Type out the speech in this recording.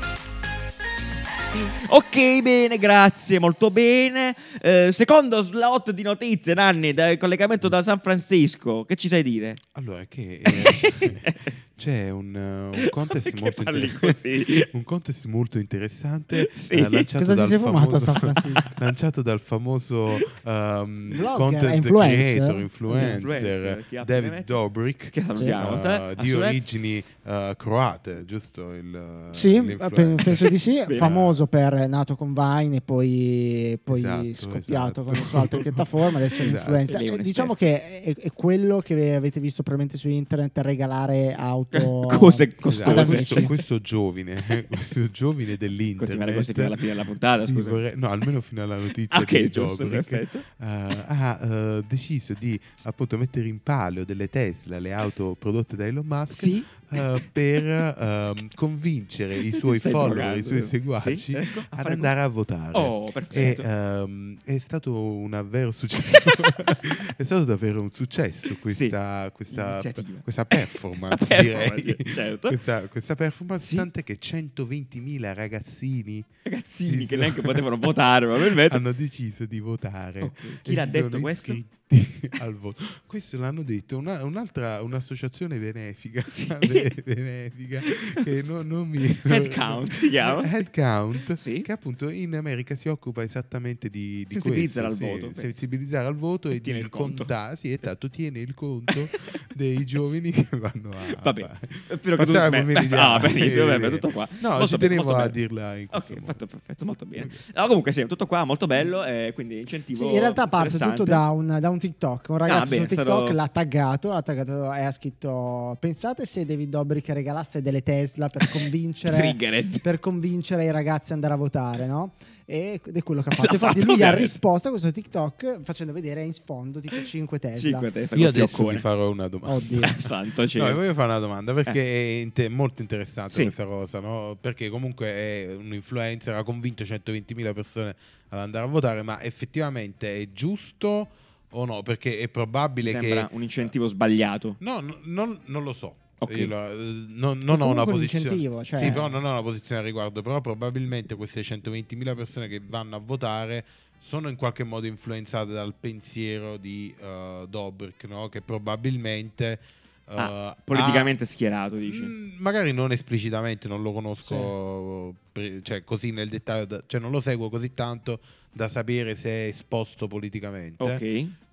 Ok, bene, grazie, molto bene. Eh, secondo slot di notizie, Nanni, dal collegamento da San Francisco, che ci sai dire? Allora, che eh, c'è un, eh, un contest Che molto parli inter- così. un contest molto interessante Sì. eh, lanciato, Cosa ti dal sei fumato a famoso, San Francisco? lanciato dal famoso ehm, Blogger, content influencer. creator, Influencer, influencer chi ha David veramente- Dobrik Che salutiamo, eh, sai? di Assolutamente. origini eh, croate, giusto? Il, eh, Sì, pe- l'influencer. penso di sì, Bene. famoso per eh, nato con Vine e poi, poi Esatto, scoppiato esatto. con su altre piattaforme, adesso è un Esatto. influencer. Lei è un Eh, Diciamo che è, è quello che avete visto probabilmente su internet regalare auto Cose Esatto, Ad costose. amici. questo, questo giovane, questo giovane Continuare dell'internet. così fino alla fine della puntata, Sì, scusa. Ah, vorrei- no, almeno fino alla notizia Ok, di giusto, Dobrik, perfetto. eh, ha eh, deciso di appunto mettere in palio delle Tesla, le auto prodotte da Elon Musk, Sì. eh, per ehm, convincere i Ti suoi stai follower, drogando. i suoi seguaci Sì, ecco, a ad fare andare a votare. Oh, E, perfetto. ehm, è stato un vero successo. è stato davvero un successo questa, questa, Iniziativa. questa performance, Questa performance, direi. certo. Questa, questa performance, Sì. tant'è che 120.000 ragazzini Ragazzini sì, che sì. neanche potevano votare, probabilmente. hanno deciso di votare. Ok, chi E l'ha si detto sono questo? iscritti Al voto. Questo l'hanno detto una- un'altra, un'associazione benefica, Sì. bene- benefica che no- non mi... Headcount si chiama. Headcount, Sì. che appunto in America si occupa esattamente di, di Sensibilizzare questo, al sì, voto, ok. sensibilizzare al voto E e, tiene di il conto. contare, sì, esatto, tiene il conto dei giovani che vanno a... Vabbè, fino a che tu smetti. Passiamo ai pomeridiani. Ah, benissimo, Eh, vabbè, tutto qua. No, Molto ci bene, tenevo molto a bene. dirla in questo Ok, modo. fatto perfetto, molto bene. No, comunque sì, tutto qua, molto bello, eh, quindi incentivo Cioè, Sì, in realtà parte tutto interessante. Ah, da un, da un TikTok. Un ragazzo bene, su TikTok stato- l'ha taggato, ha taggato e ha scritto: Pensate se David Dobrik regalasse delle Tesla per convincere, Triggered. per convincere i ragazzi ad andare a votare, no? E- Ed è quello che ha L'ha fatto. Infatti, fatto lui ha bene. risposto a questo TikTok facendo vedere in sfondo tipo 5 Tesla. Cinque testa col Io adesso fioccone. Eh, vi farò una domanda. Oddio. Santo No, cielo. Eh, vi voglio fare una domanda perché è inte- molto interessante Sì. questa cosa, no? Perché comunque è un influencer, ha convinto 120.000 persone ad andare a votare, ma effettivamente è giusto o no? Perché è probabile Sembra che... un incentivo sbagliato. No, no, non, non lo so. Ok. Io lo- eh, non, non Ma ho una comunque posizione. l'incentivo, cioè- Sì, però non ho una posizione al riguardo. Però probabilmente queste 120.000 persone che vanno a votare sono in qualche modo influenzate dal pensiero di eh, Dobrik, no? che probabilmente eh, Ah, ha- politicamente schierato, dici. Mm, magari non esplicitamente, non lo conosco pre- cioè, così nel dettaglio, da- cioè non lo seguo così tanto da sapere se è esposto politicamente. Ok.